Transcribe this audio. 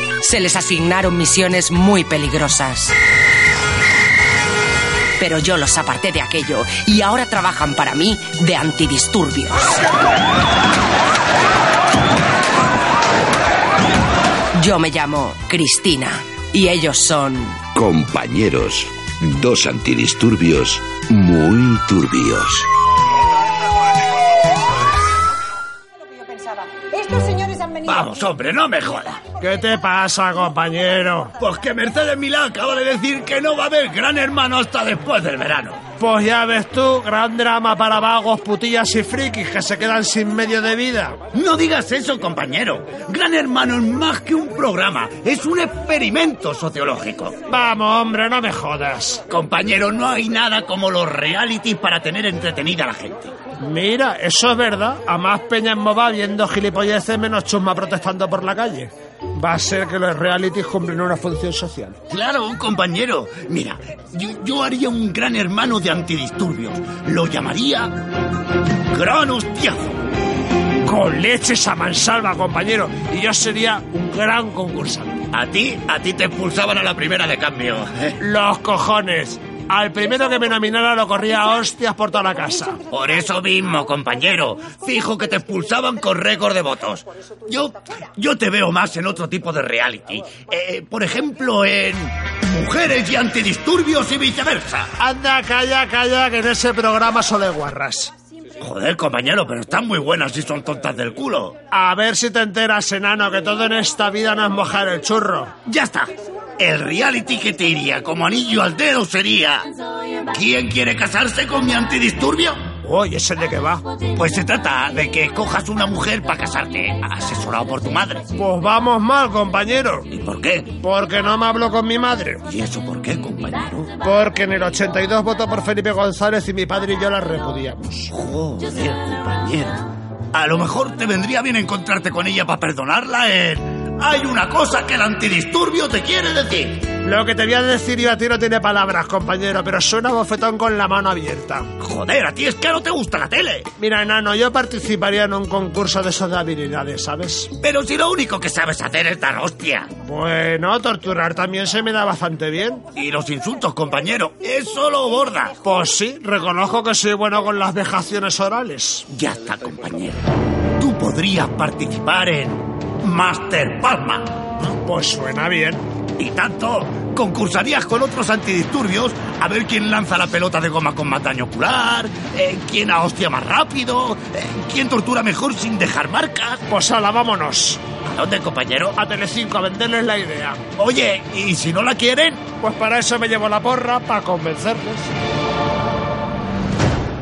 Se les asignaron misiones muy peligrosas. Pero yo los aparté de aquello y ahora trabajan para mí de antidisturbios. Yo me llamo Cristina y ellos son... Compañeros, dos antidisturbios muy turbios. Vamos, hombre, no me joda. ¿Qué te pasa, compañero? Pues que Mercedes Milá acaba de decir que no va a haber gran hermano hasta después del verano. Pues ya ves tú, gran drama para vagos, putillas y frikis que se quedan sin medio de vida. No digas eso, compañero. Gran hermano es más que un programa, es un experimento sociológico. Vamos, hombre, no me jodas. Compañero, no hay nada como los realities para tener entretenida a la gente. Mira, eso es verdad. A más peña en MOBA viendo gilipolleces menos chusma protestando por la calle. Va a ser que los realities cumplen una función social. Claro, compañero. Mira, yo, yo haría un gran hermano de antidisturbios. Lo llamaría Gran Hostiazo. Con leches a mansalva, compañero. Y yo sería un gran concursante. A ti, a ti te expulsaban a la primera de cambio. ¿eh? Los cojones. Al primero que me nominara lo corría a hostias por toda la casa. Por eso mismo, compañero. Fijo que te expulsaban con récord de votos. Yo, yo te veo más en otro tipo de reality. Eh, por ejemplo, en Mujeres y Antidisturbios y viceversa. Anda, calla, calla, que en ese programa solo hay guarras. Joder, compañero, pero están muy buenas si son tontas del culo. A ver si te enteras, enano, que todo en esta vida no es mojar el churro. Ya está. El reality que te iría como anillo al dedo sería... ¿Quién quiere casarse con mi antidisturbio? Oye, ¿ese de qué va? Pues se trata de que cojas una mujer para casarte, asesorado por tu madre. Pues vamos mal, compañero. ¿Y por qué? Porque no me hablo con mi madre. ¿Y eso por qué, compañero? Porque en el 82 votó por Felipe González y mi padre y yo la repudiamos. Joder, compañero. A lo mejor te vendría bien encontrarte con ella para perdonarla en... Hay una cosa que el antidisturbio te quiere decir. Lo que te voy a decir yo a ti no tiene palabras, compañero, pero suena a bofetón con la mano abierta. Joder, a ti es que no te gusta la tele. Mira, enano, yo participaría en un concurso de esas de habilidades, ¿sabes? Pero si lo único que sabes hacer es dar hostia. Bueno, torturar también se me da bastante bien. Y los insultos, compañero, eso lo borda. Pues sí, reconozco que soy bueno con las vejaciones orales. Ya está, compañero. Tú podrías participar en Master Palma. Pues suena bien. Y tanto, concursarías con otros antidisturbios a ver quién lanza la pelota de goma con más daño ocular, eh, quién a hostia más rápido, eh, quién tortura mejor sin dejar marcas. Pues ala, vámonos. ¿A dónde, compañero? A Telecinco a venderles la idea. Oye, ¿y si no la quieren? Pues para eso me llevo la porra, para convencerles.